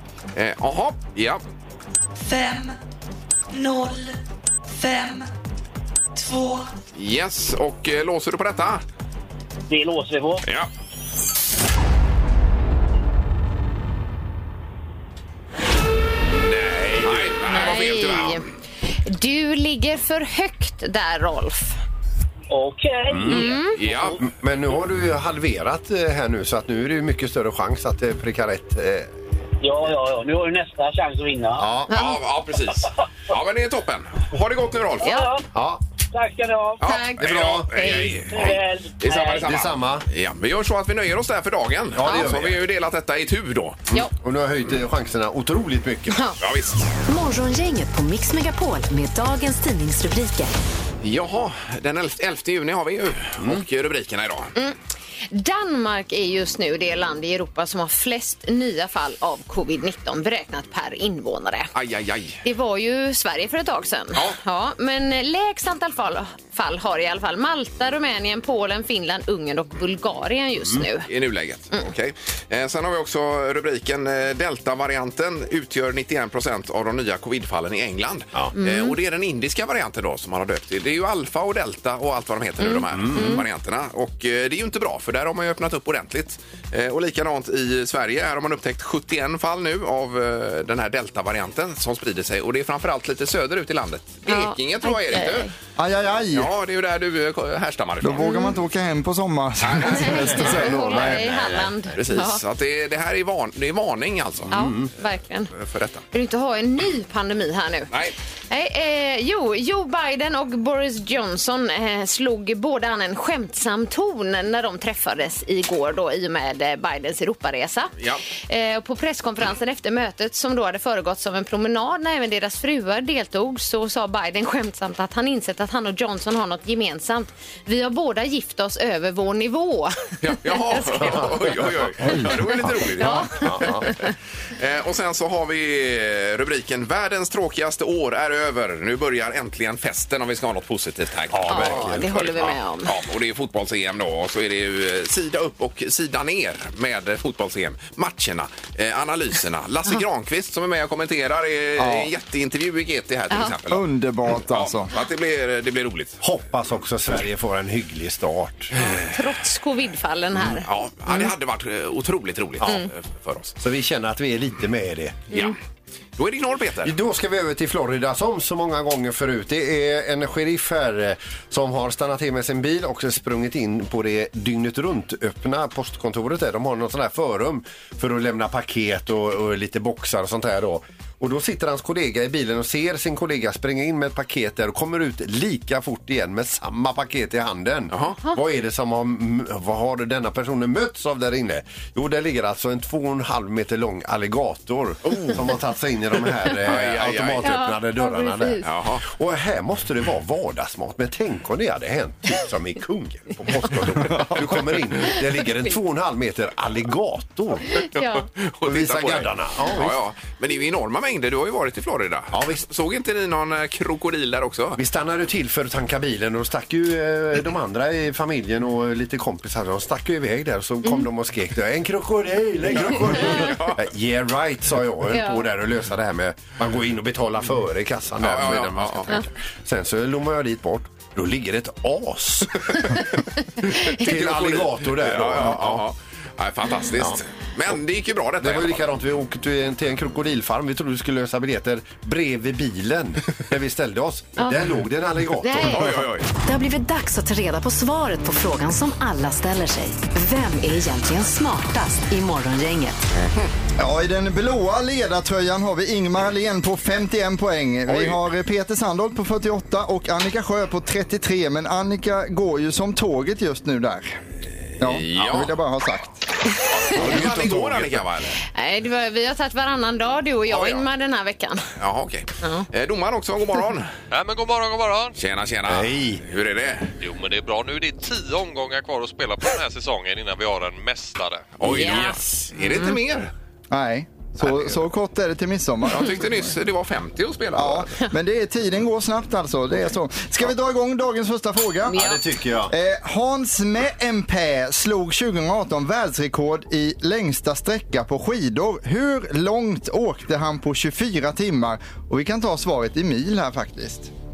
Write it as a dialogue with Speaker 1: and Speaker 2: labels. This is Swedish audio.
Speaker 1: 50-52.
Speaker 2: Eh, Jaha, ja.
Speaker 3: fem noll fem två
Speaker 2: Yes, och eh, låser du på detta?
Speaker 1: Det låser vi på.
Speaker 2: Ja. Nej, nej, nej, det var fel tyvärr.
Speaker 4: Du ligger för högt där, Rolf.
Speaker 1: Okej.
Speaker 2: Ja,
Speaker 5: Men nu har du ju halverat eh, här nu så att nu är det ju mycket större chans att eh, pricka rätt. eh.
Speaker 1: Ja, ja, ja. Nu har du nästa chans att vinna.
Speaker 5: Ja,
Speaker 2: ja, ja, precis. Ja, men det är toppen. Ha det gott nu, Rolf.
Speaker 4: Ja.
Speaker 5: ja,
Speaker 1: Tack ska ni ha.
Speaker 2: Ja,
Speaker 4: Tack.
Speaker 2: Det är bra. Hej.
Speaker 1: Farväl.
Speaker 2: Detsamma,
Speaker 1: Hej.
Speaker 2: detsamma.
Speaker 5: detsamma.
Speaker 2: Ja, vi gör så att vi nöjer oss där för dagen.
Speaker 5: Ja, det gör
Speaker 2: så
Speaker 5: vi.
Speaker 2: vi har ju delat detta i tur då.
Speaker 4: Ja.
Speaker 5: Och nu har jag höjt eh, chanserna otroligt mycket.
Speaker 2: Ja, visst.
Speaker 6: Morgongänget på Mix Megapol med dagens tidningsrubriker.
Speaker 2: Jaha, den 11, 11 juni har vi ju. Och rubrikerna idag.
Speaker 4: Danmark är just nu det land i Europa som har flest nya fall av covid-19 beräknat per invånare.
Speaker 2: Aj, aj, aj.
Speaker 4: Det var ju Sverige för ett tag sedan.
Speaker 2: Ja.
Speaker 4: men lägst antal fall, fall har i alla fall Malta, Rumänien, Polen, Finland, Ungern och Bulgarien just nu.
Speaker 2: I nuläget.
Speaker 7: Mm.
Speaker 2: Okej. Eh, sen har vi också rubriken eh, Delta-varianten utgör 91 procent av de nya covidfallen i England. Eh,
Speaker 7: Mm.
Speaker 2: och det är den indiska varianten då som man har döpt till. Det är ju alfa och delta och allt vad de heter nu de här
Speaker 7: Mm.
Speaker 2: varianterna. Och eh, det är ju inte bra för där har man ju öppnat upp ordentligt. Eh, och likadant i Sverige. Här har man upptäckt 71 fall nu av eh, den här delta-varianten som sprider sig. Och det är framförallt lite söderut i landet. Blekinge tror jag är det inte?
Speaker 7: Aj, aj, aj.
Speaker 2: Ja, det är ju där du eh, härstammar
Speaker 7: Då
Speaker 2: ifrån.
Speaker 7: vågar man inte åka hem på sommar.
Speaker 4: Nej, hålla dig i Halland.
Speaker 2: Precis, så
Speaker 4: Ja,
Speaker 2: att det, det här är, van, det är varning alltså
Speaker 4: ja verkligen.
Speaker 2: för detta.
Speaker 4: Vill du inte ha en ny pandemi här nu?
Speaker 2: Nej.
Speaker 4: Nej, eh, jo, Joe Biden och Boris Johnson eh, slog båda an en skämtsam ton när de träffades igår då, i och med eh, Bidens Europaresa.
Speaker 2: Ja.
Speaker 4: Eh, och på presskonferensen efter mötet som då hade föregått av en promenad när även deras fruar deltog så sa Biden skämtsamt att han insett att han och Johnson har något gemensamt. Vi har båda gift oss över vår nivå.
Speaker 2: Ja, jaha, oj, oj, oj. Ja, Det var ju lite roligt.
Speaker 4: Ja.
Speaker 2: Eh, Och sen så har vi eh, rubriken Världens tråkigaste år är över. Nu börjar äntligen festen om vi ska ha något positivt här. Ja,
Speaker 4: det håller vi med om.
Speaker 2: Ja, och det är fotbolls-EM då och så är det ju eh, sida upp och sida ner med eh, fotbolls-EM. Matcherna, eh, analyserna. Lasse Granqvist som är med och kommenterar i ja. en jätteintervju i GT här till exempel.
Speaker 7: Underbart alltså.
Speaker 2: Ja, att det blir, det blir roligt.
Speaker 5: Hoppas också Sverige får en hygglig start.
Speaker 4: Trots covidfallen här.
Speaker 2: Ja, ja, det hade varit eh, otroligt roligt eh, för oss.
Speaker 5: Så vi känner att vi är lite med i det.
Speaker 2: Ja. Då är det knorr, Peter.
Speaker 5: Då ska vi över till Florida som så många gånger förut. Det är en sheriff här eh, som har stannat till med sin bil och sprungit in på det dygnet runt öppna postkontoret där. De har någon sån här förum för att lämna paket och, och lite boxar och sånt här då. Och då sitter hans kollega i bilen och ser sin kollega springa in med ett paket där och kommer ut lika fort igen med samma paket i handen.
Speaker 2: Jaha.
Speaker 5: Vad är det som har, m- vad har denna personen mötts av där inne? Jo, där ligger alltså en 2,5 meter lång alligator
Speaker 2: Oh.
Speaker 5: som har tagit sig in i de här eh,
Speaker 2: Aj, aj, aj.
Speaker 5: automatöppnade
Speaker 4: Ja,
Speaker 5: dörrarna
Speaker 4: ja,
Speaker 5: där.
Speaker 4: precis.
Speaker 2: Jaha.
Speaker 5: Och här måste det vara vardagsmat. Men tänk om det hade hänt typ som i Kungen på postkontoret. Du kommer in, det ligger en 2,5 meter alligator.
Speaker 4: Ja.
Speaker 5: Och
Speaker 2: titta
Speaker 5: visa
Speaker 2: på dig.
Speaker 5: gaddarna. Ja,
Speaker 2: Ja, ja, Men det är ju enorma mängder. Du har ju varit i Florida.
Speaker 5: Ja, visst.
Speaker 2: Såg inte ni någon eh, krokodil där också?
Speaker 5: Vi stannade till för att tanka bilen och då stack ju eh, de andra i familjen och lite kompisar. De stack ju iväg där och så kom de och skrek en krokodil, en krokodil. Eh, yeah right sa jag och höll
Speaker 4: Ja.
Speaker 5: på där och lösa det här med man går in och betalar före i kassan. Där,
Speaker 2: Ja, ja,
Speaker 5: för
Speaker 2: ja,
Speaker 5: innan man ska
Speaker 2: ja,
Speaker 5: tanka. Sen så lommade jag dit bort. Då ligger ett as till alligator där.
Speaker 2: Ja, ja,
Speaker 5: Då.
Speaker 2: ja. ja. Nej, fantastiskt. Men det gick ju bra detta.
Speaker 5: Det var ju
Speaker 2: i alla fall.
Speaker 5: likadant. Vi åkte till en- till en krokodilfarm. Vi trodde vi skulle lösa biljetter bredvid bilen där vi ställde oss. Där låg det en alligator.
Speaker 4: Nej.
Speaker 2: Oj, oj, oj.
Speaker 6: Det har blivit dags att ta reda på svaret på frågan som alla ställer sig. Vem är egentligen smartast i Morgongänget?
Speaker 7: Ja, i den blåa ledartröjan har vi Ingmar Ahlén på 51 poäng.
Speaker 2: Oj.
Speaker 7: Vi har eh, Peter Sandholt på 48 och Annika Sjö på 33. Men Annika går ju som tåget just nu där. Ja,
Speaker 2: Ja.
Speaker 7: det vill jag bara ha sagt.
Speaker 2: Var du inte igår, Annika? Va? eller?
Speaker 4: Nej, det var, vi har tagit varannan dag du och jag
Speaker 2: Ja, ja.
Speaker 4: Ingmar den här veckan.
Speaker 2: Jaha, okej. Eh, Domaren också, god morgon.
Speaker 8: Nej, men god morgon, god morgon.
Speaker 2: Tjena, tjena.
Speaker 5: Hej.
Speaker 2: Hur är det?
Speaker 8: Jo, men det är bra. Nu är det tio omgångar kvar att spela på den här säsongen innan vi har en mästare.
Speaker 2: Oj,
Speaker 4: Ja.
Speaker 2: yes. Mm. Är det inte mer?
Speaker 7: Nej, så, så kort är det till midsommar.
Speaker 2: Jag tyckte nyss det var 50 att spela.
Speaker 7: Ja, men det är, tiden går snabbt alltså. Det är så. Ska vi dra igång dagens första fråga?
Speaker 5: Ja, det tycker jag.
Speaker 7: Eh, Hans Mäempää slog 2018 världsrekord i längsta sträcka på skidor. Hur långt åkte han på 24 timmar? Och vi kan ta svaret i mil här faktiskt.